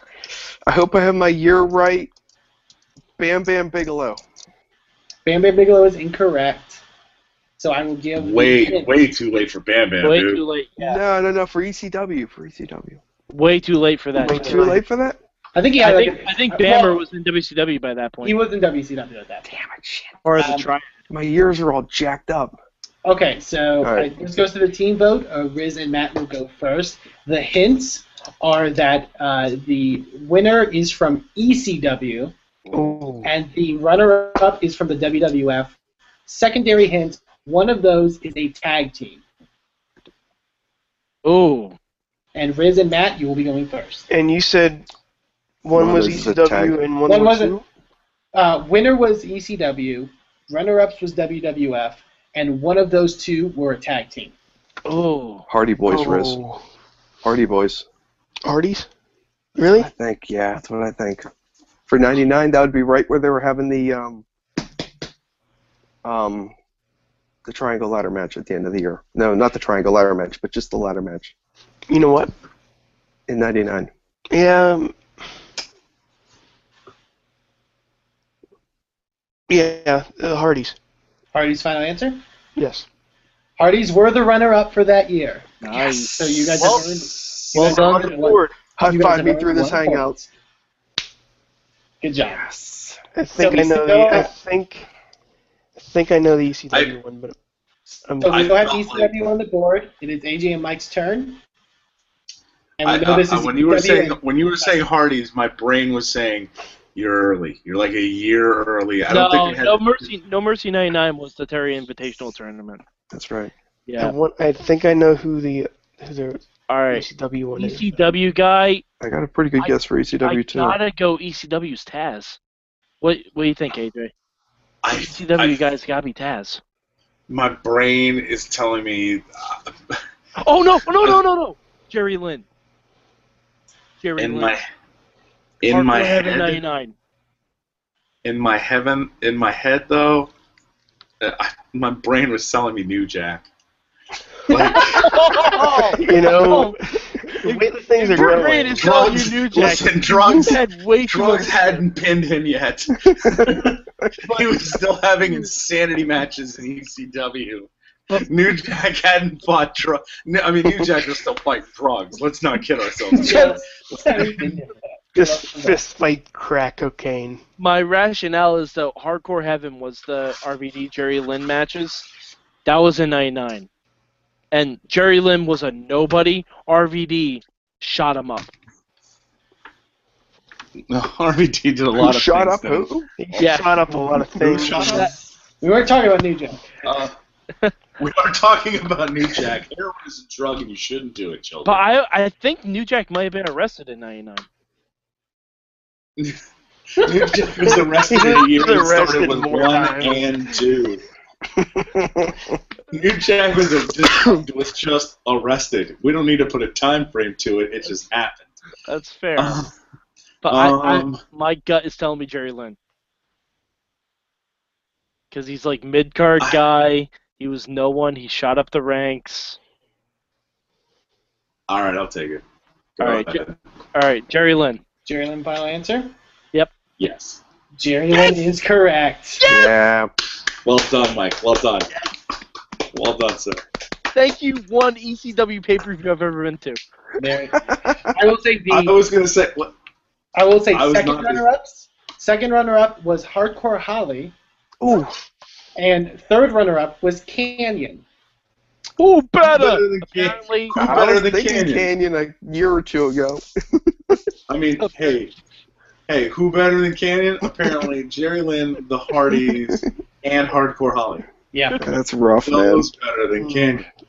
I hope I have my year right. Bam Bam Bigelow. Bam Bam Bigelow is incorrect. So I will give. way way too late for Bam Bam, Way dude. too late. Yeah. No, no, no. For ECW. For ECW. Way too late for that. Way shit. Too late for that? I think he I had. like think a- I think uh, Bammer well, was in WCW by that point. He was in WCW at that. Damn it, shit. or as a um, try. My years are all jacked up. Okay, so All right. uh, this goes to the team vote. Uh, Riz and Matt will go first. The hints are that uh, the winner is from ECW Oh, and the runner-up is from the WWF. Secondary hint: one of those is a tag team. Oh, And Riz and Matt, you will be going first. and you said one One was is the tag. ECW and one, One was wasn't- who? Uh, winner was ECW, runner-ups was WWF, and one of those two were a tag team. oh. Hardy Boys, Riz. Oh. Hardy Boys. Hardy's? Really? I think, yeah, that's what I think. For 99, that would be right where they were having the um, um, the triangle ladder match at the end of the year. No, not the triangle ladder match, but just the ladder match You know what? in 99. Yeah. um, Yeah, uh, Hardy's. Hardy's final answer: Yes. Hardy's were the runner-up for that year. Nice. So you guys Well- have. earned- Well you guys done. have earned one- High You guys five have me earned through this one point. hangout. Good job. Yes. I think So I know the. I ECW think. I think I know the ECW one, but I'm So we I still have felt ECW E on the board. It is AJ and Mike's turn. And we I, know I- this I- is when you were ECW. saying when you were saying Hardy's, my brain was saying you're early. You're like a year early. I no, don't think it had no mercy. No mercy. Ninety nine was the Terry Invitational tournament. That's right. I, Yeah. want, I think I know who the who the All right. ECW one E is. ECW guy. I got a pretty good I- guess for ECW, I too. gotta go. ECW's Taz. What What do you think, AJ? I, ECW I- guy's gotta be Taz. my brain is telling me uh, Oh no! No! No! No! No! Jerry Lynn. Jerry in Lynn. my in Hardcore my Heaven head 99. in my heaven in my head though. uh, I, my brain was telling me New Jack. Like, You know, the way the things are Your brain going. Oh, is telling you drugs, New Jack. listen, drugs, You had way too much. drugs hadn't pinned him yet. he was still having insanity matches in ECW. New Jack hadn't fought drugs. I mean, New Jack was still fighting drugs. Let's not kid ourselves. Yeah. All Just fist fight crack cocaine. My rationale is that Hardcore Heaven was the RVD Jerry Lynn matches. That was in '99, and Jerry Lynn was a nobody. RVD shot him up. No, RVD did a Who lot of shot things, up though. who? He Yeah. shot up a lot of things. shot up? We weren't talking about New Jack. Uh, we are talking about New Jack. Heroin is a drug, and you shouldn't do it, But children. I, I think New Jack might have been arrested in '99. New Jack was arrested in a year He and was started arrested with more one times. and two. New Jack was, a, just, was just arrested. We don't need to put a time frame to it. It just happened. That's fair. Uh, But I, I, um, my gut is telling me Jerry Lynn. Because he's like mid card I- guy. He was no one. He shot up the ranks. all right, I'll take it. All right, Jer- all right, Jerry Lynn. Jerry Lynn final answer. Yes. Jerry Lynn is correct. Yeah. Well done, Mike. Well done. Well done, sir. Thank you. One E ECW pay per view I've ever been to. There. I will say I the. was gonna say. What? I will say I was second not- runner-ups. Second runner-up was Hardcore Holly, Ooh. and third runner-up was Canyon. Ooh, Better better. than Canyon. Apparently, Who I better was than thinking Canyon? Canyon a year or two ago. I mean, hey, hey, who better than Canyon? Apparently, Jerry Lynn, the Hardys, and Hardcore Holly. Yeah. That's rough, man. Almost better than King.